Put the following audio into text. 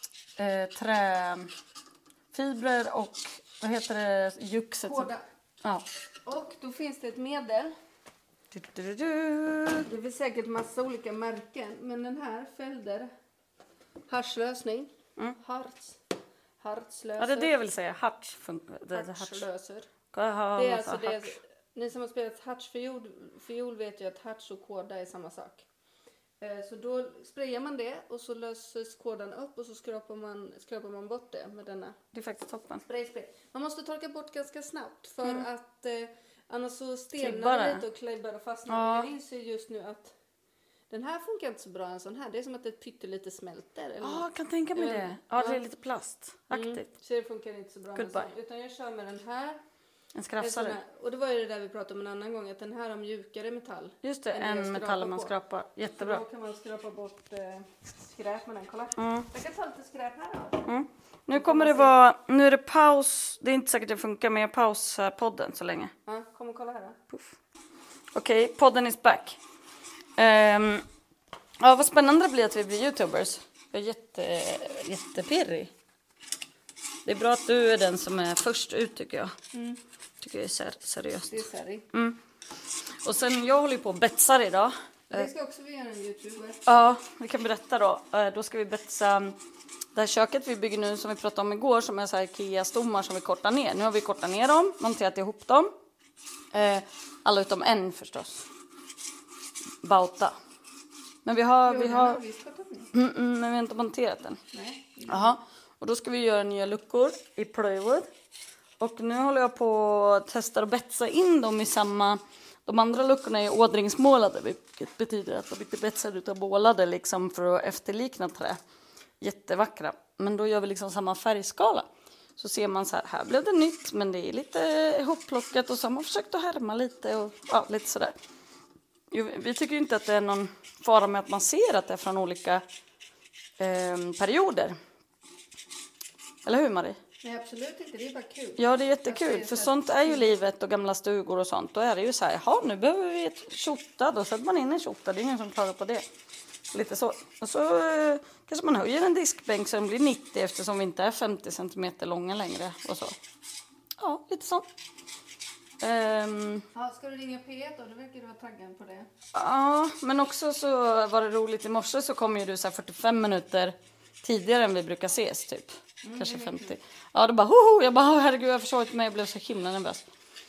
eh, träfibrer och vad heter det? Juxet. som- Hårda. Ja. Och då finns det ett medel. Du, du, du, du. Det finns säkert massa olika märken. Men den här, Felder. Harslösning. Mm. Harts. Hartslöser. Ja, det är det jag vill säga. Harts. fun- det- det- Harts. Hartslöser. Ja, Det är massa alltså det, harts. ni som har spelat harts fiol, fiol vet ju att harts och kåda är samma sak. Eh, Så då sprayar man det och så löses kådan upp och så skrapar man, skrapar man bort det med denna Det är faktiskt toppen. spray, spray. Man måste torka bort ganska snabbt för att eh, annars så Mm. Klibbar stelnar det. det lite och klibbar och fastnar. Jag inser just nu att den här funkar inte så bra en sån här. Det är som att det pyttelite smälter. Eller något. Ja, jag kan tänka mig Jag vet det. inte. Ja, det Ja. är lite plastaktigt. Så det funkar inte så bra med en Goodbye. sån. Utan jag kör med den här. En En sån skrafsare. här- Och det var ju det där vi pratade om en annan gång, att den här har mjukare metall. Just det, Än det jag en skrapar metall man på. skrapar. Så Jättebra. Då kan man skrapa bort eh, skräp med den, kolla. Jag kan ta lite skräp här då. Mm. Nu kommer det vara, nu är det paus. Det är inte säkert det funkar men jag pausar podden så länge. Ja, kom och kolla här då. Puff. Okej, podden is back. Ehm, ja, vad spännande det blir att vi blir youtubers. Jag är jätte, jättepirrig. Det är bra att du är den som är först ut tycker jag. Tycker jag är ser- seriöst. Det är Sari. Eh. Och sen, jag håller ju på och betsar idag. Det ska också vi göra en youtuber. Ja, vi kan berätta då. Eh, Då ska vi betsa mm, det här köket vi bygger nu som vi pratade om igår som är så här Ikea-stommar som vi kortar ner. Nu har vi kortat ner dem, monterat ihop dem. Eh, Alla utom en förstås. Bauta. Men vi har, Jo, vi den har, vi skottat ner. mm, mm, men vi har inte monterat den. Nej. Jaha. Och då ska vi göra nya luckor i plywood. Och nu håller jag på och testar att betsa in dem i samma... De andra luckorna är ådringsmålade, vilket betyder att de inte betsade utan målade liksom för att efterlikna trä. Jättevackra. Men då gör vi liksom samma färgskala. Så ser man så här, här blev det nytt men det är lite ihopplockat och så har man försökt att härma lite och ja, lite sådär. Jo, Vi tycker ju inte att det är någon fara med att man ser att det är från olika ehm, perioder. Eller hur Marie? Nej, absolut inte. Det är bara kul. Ja, det är Att jättekul. det är För så här- sånt är ju livet och gamla stugor och sånt. Då är det ju så här, jaha, nu behöver vi ett tjota. Då sätter man in en tjota. Det är ingen som klagar på det. Lite så. Och så eh, kanske man höjer en diskbänk så den blir 90 eftersom vi inte är 50 centimeter långa längre och så. Ja, lite så. Ehm, Ja, ska du ringa P1 då? Du verkar du vara taggad på det. Ja, men också så var det roligt i morse så kom ju du så här 45 minuter tidigare än vi brukar ses typ. Kanske 50. Ja, då bara hoho! Jag bara "Åh, herregud jag har försovit mig, jag blev så himla nervös.